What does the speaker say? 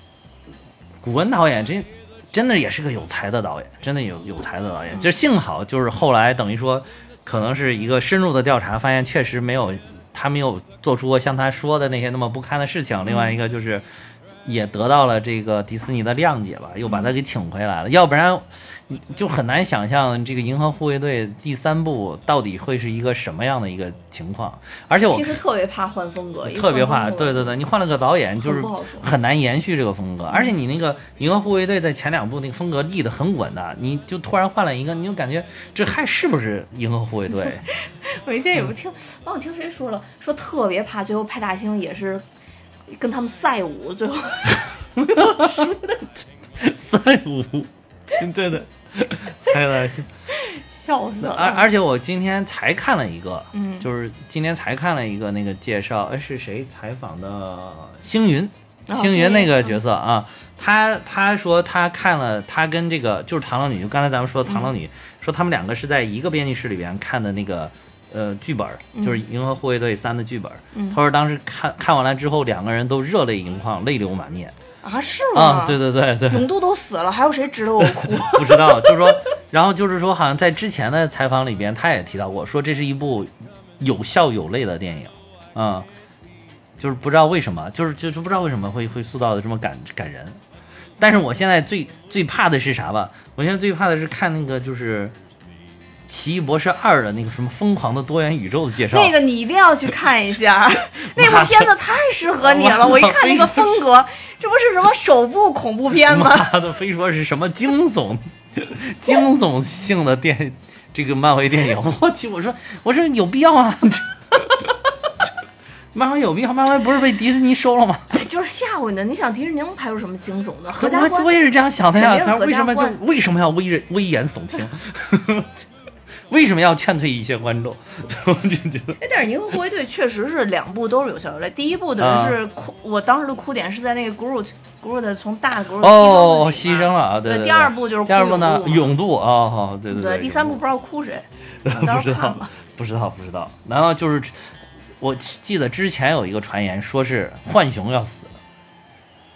古文导演真真的也是个有才的导演，真的有有才的导演。就幸好就是后来等于说，可能是一个深入的调查，发现确实没有他没有做出过像他说的那些那么不堪的事情。另外一个就是。也得到了这个迪士尼的谅解吧，又把他给请回来了，嗯要不然你就很难想象这个《银河护卫队》第三部到底会是一个什么样的一个情况。而且我嗯其实特别怕换风格，一特别怕，换风格对对对，你换了个导演就是很不好说嗯很难延续这个风格，而且你那个《银河护卫队》在前两部那个风格立得很稳的，你就突然换了一个，你就感觉这还是不是《银河护卫队》 我一天嗯有听，忘了听谁说了，说特别怕最后派大星也是跟他们赛舞，最后 三五？对的， 太恶心。笑死而了。而且我今天才看了一个，嗯就是今天才看了一个那个介绍，哎，是谁采访的？星云，哦星星云云那个角色啊，他他说他看了，他跟这个就是螳螂女，就刚才咱们说的嗯螳螂女，说他们两个是在一个编辑室里边看的那个。呃，剧本嗯就是《银河护卫队三》的剧本。他说当时看看完了之后，两个人都热泪盈眶，泪流满面啊，是吗？啊！对对对对，永渡都死了，还有谁值得我哭？不知道，就是说，然后就是说，好像在之前的采访里边，他也提到过，说这是一部有笑有泪的电影，嗯，就是不知道为什么，就是就是不知道为什么会会塑造的这么感感人。但是我现在最最怕的是啥吧？我现在最怕的是看那个就是《奇异博士二》的那个什么疯狂的多元宇宙的介绍，那个你一定要去看一 下， 那部片子太适合你了。妈我一看那个风格，这不是什么首部恐怖片吗？妈的，非说是什么惊悚、 惊悚性的电，这个漫威电影， 我去，我说我说有必要吗？ 漫威有必要？漫威不是被迪士尼收了吗？哎 就是吓唬你的。你想迪士尼能拍出什么惊悚的？合家我我欢也是这样想的呀肯，定是他为什么合就家欢为什么要危人危言耸听？ 为什么要劝退一些观众？我就觉得哎，但是《银河护卫队》确实是两部都是有笑有泪。第一部等于啊是哭，我当时的哭点是在那个 Groot Groot 从大 Groot 哦，牺牺牲嘛了啊！对对对，第二部就是第二哭部呢，永勇度啊，哦对对对，第三勇部度不知道哭 谁，到时不知候看道吧。，不知道，不知道。难道就是我记得之前有一个传言，说是浣熊要死了，